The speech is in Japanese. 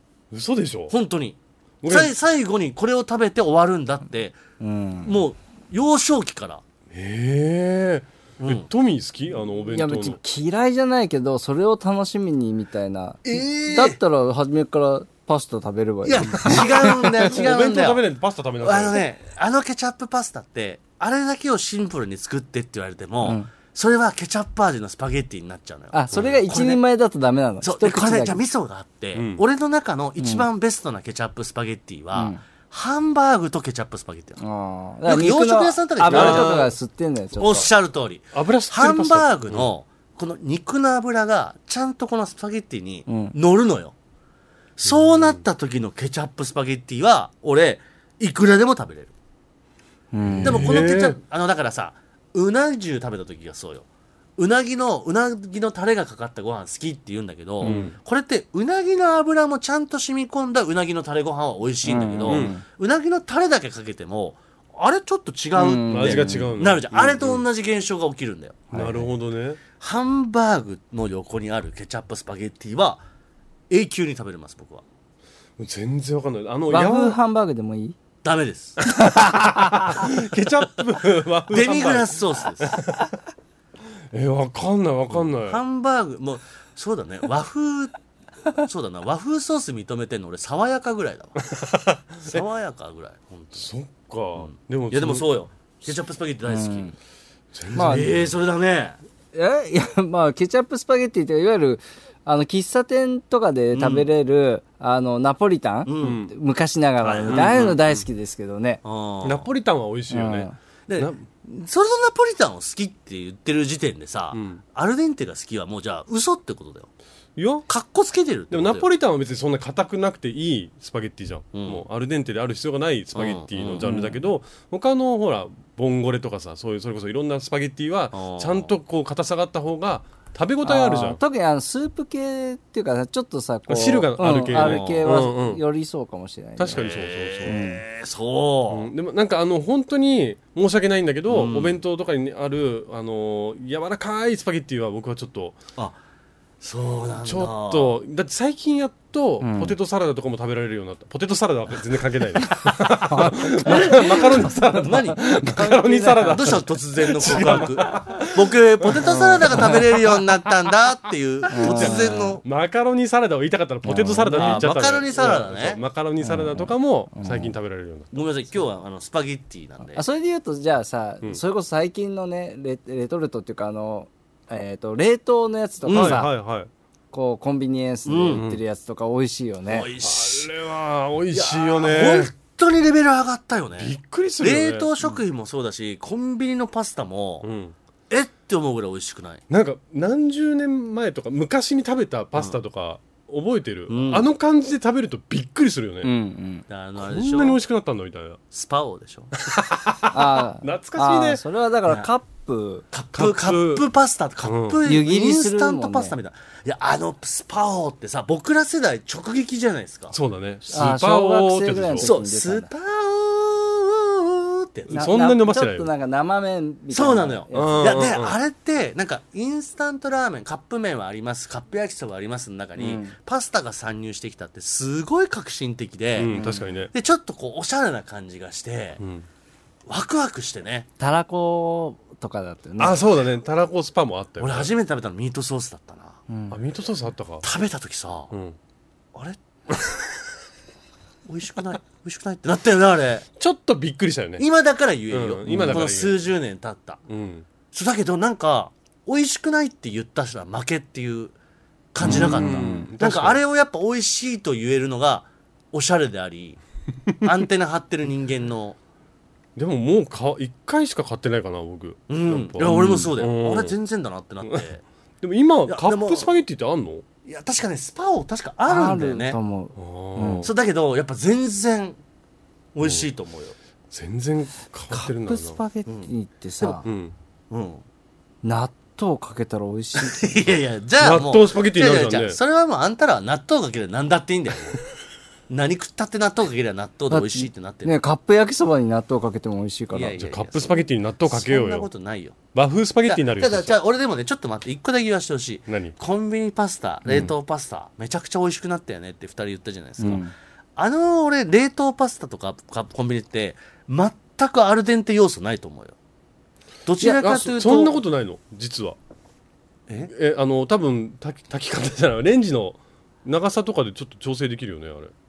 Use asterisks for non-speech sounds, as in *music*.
嘘でしょ本当に。俺さい最後にこれを食べて終わるんだって、うん、もう、幼少期から。へーえ、うんトミー好きあのお弁い当やの別に嫌いじゃないけどそれを楽しみにみたいな、えだったら初めからパスタ食べればいいいや、違うん *laughs* だよ、違おう弁んだ当食よ。べないでパスタ食べなさあいのね、あのケチャップパスタって、あれだけをシンプルに作ってって言われても、うんそれはケチャップ味のスパゲッティになっちゃうのよ。あそれが一人前だとダメなの、そう、一で、口これだね、けじゃあ味噌があって、うん俺の中の一番ベストなケチャップスパゲッティは、うんハンバーグとケチャップスパゲッティなのあなんか洋食屋さんとか行ったら油とかが吸ってんのよちょっとおっしゃる通り。油吸ってハるパンスタバーグの、この肉の油が、ちゃんとこのスパゲッティにうん乗るのよ。そうなった時のケチャップスパゲッティは、俺、いくらでも食べれる。うんでもこのケチャップへ、あの、だからさ、うな重食べた時がそうよ。うなぎのうなぎのタレがかかったご飯好きって言うんだけど、んこれってうなぎの油もちゃんと染み込んだうなぎのタレご飯は美味しいんだけど、ううんうんなぎのタレだけかけてもあれちょっと違ううっ味て、が違うのなるじゃん、うあれと同じ現象が起きるんだよなるほどねハンバーグの横にあるケチャップスパゲッティは永久に食べれます僕は全然わかんないあの和風やハンバーグでもいいダメです *laughs* ケチャ *laughs* ップ和風デミグラススソースですえわかんないわかんない、ハンバーグもうそう *laughs* だね和風そうだな和風ソース認めてんの俺爽やかぐら *laughs* いだわ爽やかぐらい本当そっか、でもいやでもうそうよケチャップスパゲッティ大好き、まあ、ええー、それだねえ *laughs* いやまあケチャップスパゲッティっていわゆるあの喫茶店とかで食べれる、あのナポリタン、ん昔ながらの、ああいうの大好きですけどね、あナポリタンは美味しいよね、でなそれのナポリタンを好きって言ってる時点でさ、んアルデンテが好きはもうじゃあ嘘ってことだよいやかっこつけてるってでこもとだよナポリタンは別にそんな硬くなくていいスパゲッティじゃん、んもうアルデンテである必要がないスパゲッティのジャンルだけど、他のほらボンゴレとかさそういうそれこそいろんなスパゲッティあはあちゃんとこう硬さがあった方が食べ応えあるじゃあーん特にあのスープ系っていうかさちょっとさこう汁がある系うんのある系うんはうんよりそうかもしれないね、確かにそうそうそう、えー、そう、うんでもなんかあの本当に申し訳ないんだけど、お弁当とかにあるあの柔らかいスパゲッティは僕はちょっとあそうなんだちょっとだって最近やっとポテトサラダとかも食べられるようになった、ポテトサラダは全然関係ない *laughs* ですマカロニサラダ *laughs* 何マカロニサラダどうしたの突然の告白僕ポテトサラダが食べれるようになったんだっていう突然のマカロニサラダを言いたかったらポテトサラダって言っちゃったのあマよカロニサラダねそうマカロニサラダとかも最近食べられるようになっごめんなさい今日はあのスパゲッティなんであそれで言うとじゃあさ、それこそ最近のねレレトルトっていうかあの、えー、と冷凍のやつとた、かさ、はいはいはいこうコンビニエンスで売ってるやつとか美味しいよね、美味しいあれは美味しいよ本ね当にレベル上がったよねびっくりするよね冷凍食品もそうだしコンビニのパスタもうんえって思うぐらい美味しくないなんか何十年前とか昔に食べたパスタとか覚えてる、うんあの感じで食べるとびっくりするよね、うんうんあのあこれでしんなに美ょ味しくなったんだみたいなスパオでしょあー懐かしいねあーそれはだからカップカップカップパスタカップん湯切イりンすスるタもんンねトパスタみたいないやあのスパオってさ僕ら世代直撃じゃないですかそうだねスあーーパーオーって小学生ぐらいやのつで時しょそう、スパオーってやつ。そんなに伸ばしてないちよょっとなんか生麺みたいなそうなのよ。やうんいや、で、うんあれって、なんか、インスタントラーメン、カップ麺はあります、カップ焼きそばありますの中に、うんパスタが参入してきたって、すごい革新的で、うん確かにね、で、ちょっとこう、おしゃれな感じがして、んワクワクしてね。つたらことかだったよねあそうだねたらこスパもあったよ俺、初めて食べたのミートソースだったな。あミートソースあったか食べた時さ、うんあれ *laughs* 美味しくない美味しくないってなったよな、あれ。ちょっとびっくりしたよね今だから言えるよ。うん今だから言えるこの数十年経った。うんそうだけどなんか美味しくないって言った人は負けっていう感じなかった、んなん確かにかあれをやっぱ美味しいと言えるのがおしゃれであ *laughs* りアンテナ張ってる人間のでももうか1回しか買ってないかな僕うんいやっやぱ俺もそうだうよん俺全然だなってなってでも今やカでッもプスパゲッティってあんのいや確かねスパオ確かあるんだよあるねと思うああそうだけどやっぱ全然美味しいと思うよ、全然変わってるんカだろップスうなパゲッティってさ、うんうん、納豆かけたら美味しい *laughs* いやいやじゃあもう納豆スパゲッティになるじゃんねいやいやいやそれはもうあんたらは納豆かけりゃ何だっていいんだよ何食ったって納豆かけりゃ納豆で美味しいってなってるねカップ焼きそばに納豆かけても美味しいからいやいやじゃあカップスパゲッティに納豆かけようそんなこよとないよ。和風スパゲッティになるよただ、じゃあ俺でもね、ちょっと待って、一個だけ言わせてほしい。何コンビニパスタ、冷凍パスタ、めちゃくちゃ美味しくなったよねって二人言ったじゃないですか。あの俺、冷凍パスタとかかコンビニって、全くアルデンテ要素ないと思うよ。どちらあかといそうと、そんなことないの実はええあの多分炊き *laughs* 炊き方じゃないレンジの長さとかでちょっと調整できるよねあれ